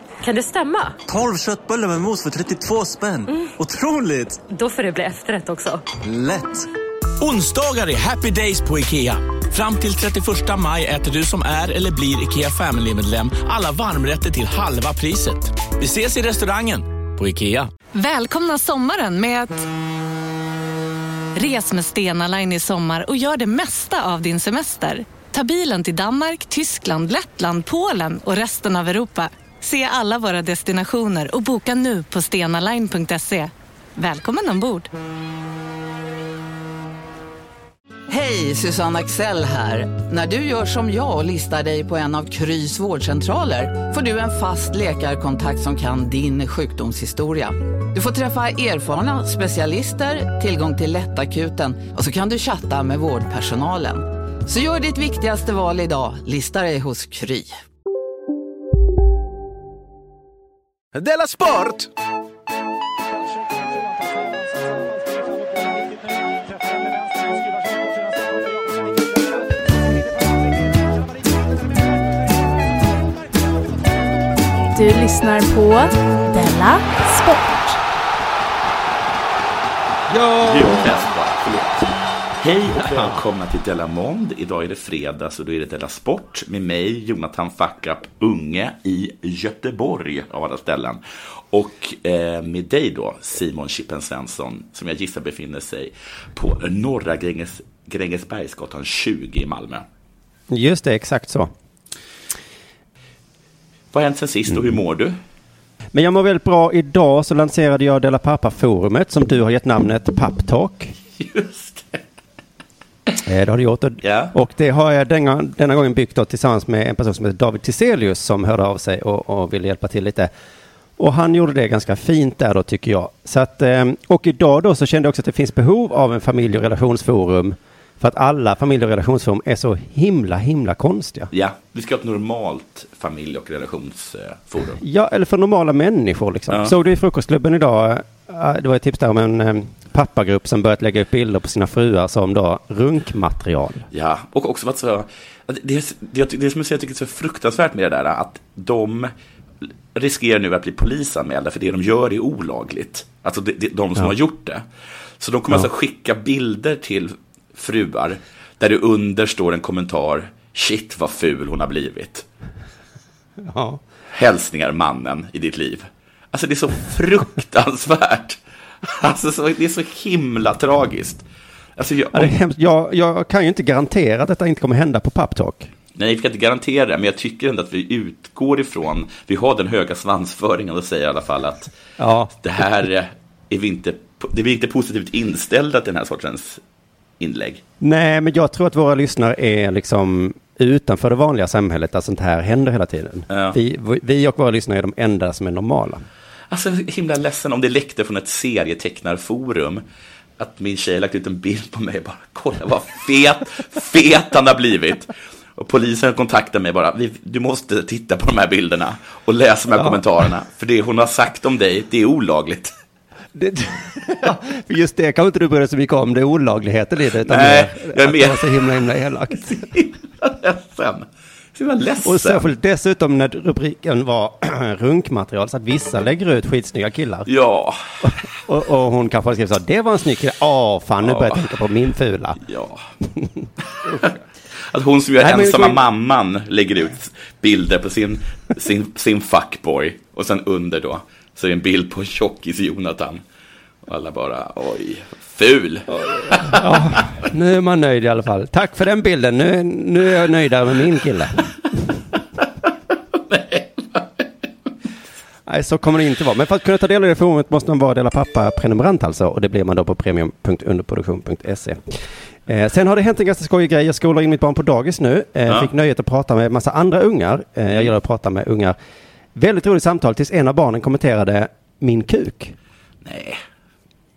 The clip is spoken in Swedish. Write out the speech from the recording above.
Kan det stämma? 12 köttbullar med mos för 32 spänn. Mm. Otroligt! Då får det bli efterrätt också. Lätt! Onsdagar är happy days på IKEA. Fram till 31 maj äter du som är eller blir IKEA Family-medlem alla varmrätter till halva priset. Vi ses i restaurangen på IKEA. Välkomna sommaren med att... Res med Stena Line i sommar och gör det mesta av din semester. Ta bilen till Danmark, Tyskland, Lettland, Polen och resten av Europa. Se alla våra destinationer och boka nu på stenaline.se. Välkommen ombord! Hej, Susanne Axel här. När du gör som jag och listar dig på en av Krys vårdcentraler får du en fast läkarkontakt som kan din sjukdomshistoria. Du får träffa erfarna specialister, tillgång till lättakuten och så kan du chatta med vårdpersonalen. Så gör ditt viktigaste val idag, lista dig hos Kry. Della Sport! Du lyssnar på Della Sport. Ja! Hej och välkomna till Della Mond. Idag är det fredag så då är det Della Sport med mig, Jonathan Fackup Unge i Göteborg av alla ställen. Och eh, med dig då, Simon Chippen Svensson, som jag gissar befinner sig på Norra Gränges, Grängesbergsgatan 20 i Malmö. Just det, exakt så. Vad har hänt sen sist och hur mår du? Men jag mår väldigt bra. Idag så lanserade jag Dela Pappa-forumet som du har gett namnet Papptalk. Det. Eh, det har du gjort. Ja. Och det har jag denna, denna gången byggt då tillsammans med en person som heter David Tiselius som hörde av sig och, och ville hjälpa till lite. Och han gjorde det ganska fint där då tycker jag. Så att, eh, och idag då så kände jag också att det finns behov av en familje och relationsforum för att alla familje och relationsforum är så himla, himla konstiga. Ja, vi ska ha ett normalt familje och relationsforum. Ja, eller för normala människor liksom. Ja. Såg du i frukostklubben idag? eh, Det var ett tips där om en pappagrupp som börjat lägga upp bilder på sina fruar som då runkmaterial. Ja, och också vad så, det, det, det som jag tycker är så fruktansvärt med det där, att de riskerar nu att bli polisanmälda för det de gör är olagligt. Alltså de, de, de som Ja. har gjort det. Så de kommer Ja. alltså skicka bilder till fruar där det under står en kommentar Shit vad ful hon har blivit. Ja. Hälsningar mannen i ditt liv. Alltså det är så fruktansvärt. Alltså så, det är så himla tragiskt. Alltså, jag, hemskt. Jag, jag kan ju inte garantera att detta inte kommer hända på Papptalk. Nej, vi kan inte garantera det, men jag tycker ändå att vi utgår ifrån, vi har den höga svansföringen och säger i alla fall att Ja. det här är vi inte, det är vi inte positivt inställda till den här sortens inlägg. Nej, men jag tror att våra lyssnare är liksom utanför det vanliga samhället där sånt här händer hela tiden. Ja. Vi, vi och våra lyssnare är de enda som är normala. Alltså, himla ledsen om det läckte från ett serietecknarforum att min tjej lagt ut en bild på mig bara, kolla vad fet, fet han har blivit. Och polisen kontaktar mig bara, "Vi- du måste titta på de här bilderna och läsa de här Ja. kommentarerna. För det hon har sagt om dig, det är olagligt. Det, för just det kan inte du bry dig så mycket om, det är olagligheten i det. Utan Nej, mer jag är med. Det var så himla, himla elakt. Så himla ledsen. Och särskilt dessutom när rubriken var runkmaterial, så att vissa lägger ut skitsnygga killar. Ja, Och, och hon kanske skrivit så, det var en snygg kille. Åh, fan nu börjar jag tänka på min fula. ja. Att hon som gör Nej, men- ensamma mamman lägger ut bilder på sin, sin, sin fuckboy. Och sen under då så är det en bild på tjockis-Jonathan. Och alla bara, oj, ful. Ja, nu är man nöjd i alla fall. Tack för den bilden. Nu, nu är jag nöjdare med min kille. Nej, så kommer det inte vara. Men för att kunna ta del av det forumet måste man vara Dela Pappa-prenumerant alltså. Och det blir man då på premium.underproduktion.se. Eh, sen har det hänt en ganska skojig grej. Jag skolar in mitt barn på dagis nu. Eh, Ja. Fick nöjet att prata med en massa andra ungar. Eh, jag gillar att prata med ungar. Väldigt roligt samtal tills en av barnen kommenterade min kuk. Nej.